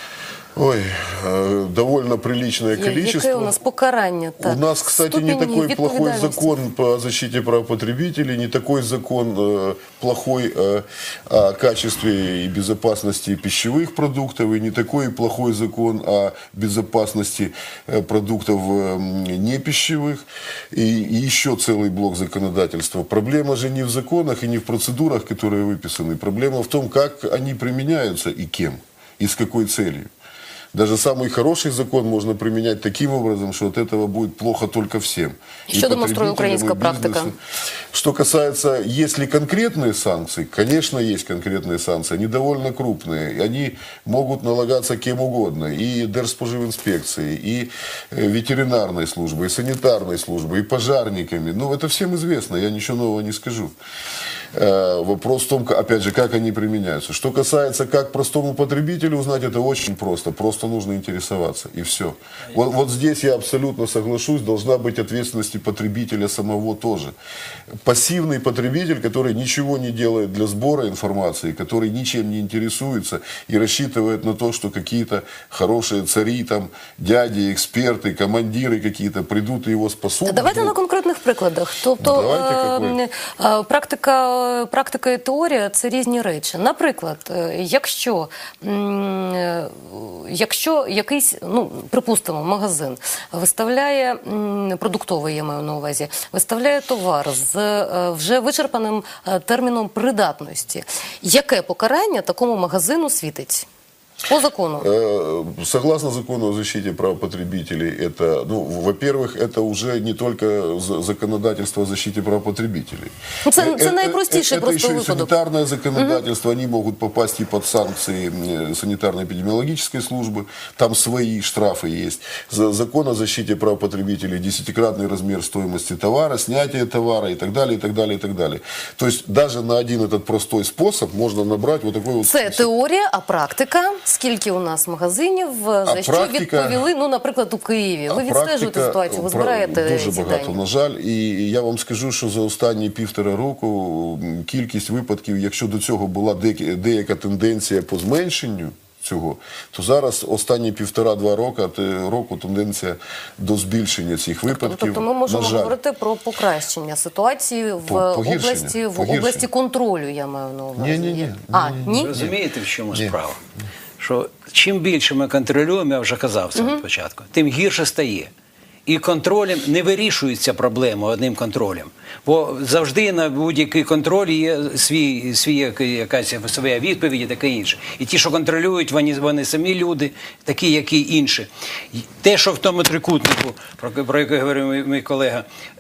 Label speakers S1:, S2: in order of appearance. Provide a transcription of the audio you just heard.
S1: Ой, э, довольно приличное количество.
S2: Яке у нас покарання? -то?
S1: У нас, кстати, не такой плохой закон по защите прав потребителей, не такой закон э, плохой э, о качестве и безопасности пищевых продуктов, и не такой плохой закон о безопасности э, продуктов э, не пищевых, и, и еще целый блок законодательства. Проблема же не в законах и не в процедурах, которые выписаны. Проблема в том, как они применяются и кем, и с какой целью. Даже самый хороший закон можно применять таким образом, что от этого будет плохо только всем.
S2: И что
S1: потребителям,
S2: украинская практика?
S1: Что касается, есть ли конкретные санкции, конечно, есть конкретные санкции. Они довольно крупные. и Они могут налагаться кем угодно. И Держспоживинспекцией, и э, ветеринарной службой, и санитарной службой, и пожарниками. Ну, это всем известно, я ничего нового не скажу. Э, Вопрос в том, опять же, как они применяются. Что касается, как простому потребителю узнать, это очень просто. Просто нужно интересоваться, и все. Вот, вот здесь я абсолютно соглашусь, должна быть ответственность и потребителя самого тоже. Пассивный потребитель, который ничего не делает для сбора информации, который ничем не интересуется и рассчитывает на то, что какие-то хорошие цари, там, дяди, эксперты, командиры какие-то придут и его спасут.
S2: Давайте на конкретних прикладах. Тобто
S1: Давайте, какой?
S2: е, практика, практика і теорія це різні речі. Наприклад, е, якщо, е, якщо якийсь, ну припустимо, магазин виставляє продуктовий, я маю на увазі, виставляє товар з е, вже вичерпаним е, терміном придатності, яке покарання такому магазину світить? По закону.
S1: Э, Согласно закону о защите прав потребителей, это, ну, во-первых, это уже не только за- законодательство о защите прав потребителей.
S2: Ну, це-
S1: Э,
S2: це
S1: э, это
S2: просто
S1: еще и
S2: випадок.
S1: санитарное законодательство, они могут попасть и под санкции санитарно-эпидемиологической службы, там свои штрафы есть. За- Закон о защите прав потребителей, десятикратный размер стоимости товара, снятие товара и так далее, и так далее, и так далее. То есть даже на один этот простой способ можно набрать вот такой вот
S2: Це
S1: список.
S2: теорія, а практика. Скільки у нас магазинів е, за що
S1: практика-
S2: відповіли? Ну, наприклад, у Києві. Ви відстежуєте ситуацію, ви збираєте
S1: дуже
S2: ці
S1: багато.
S2: дані.
S1: На жаль, і я вам скажу, що за останні півтора року кількість випадків, якщо до цього була деяка- тенденція по зменшенню. Цього, то зараз останні півтора-два роки, року тенденція до збільшення цих випадків.
S2: Тобто ми можемо
S1: на жаль.
S2: говорити про покращення ситуації в
S1: погіршення,
S2: області в
S1: погіршення.
S2: області контролю. Я маю на увазі.
S1: Ні-ні-ні,
S2: А
S1: ні-ні-ні.
S3: Розумієте, в чому
S1: Ні.
S3: справа? Що чим більше ми контролюємо, я вже казав це на початку, тим гірше стає. І контролем не вирішується проблема одним контролем. Бо завжди на будь-який контроль є свій, свій якась своя відповідь і таке інше. І ті, що контролюють, вони, вони самі люди, такі, як і інші. Те, що в тому трикутнику, про, про який говорив мій колега,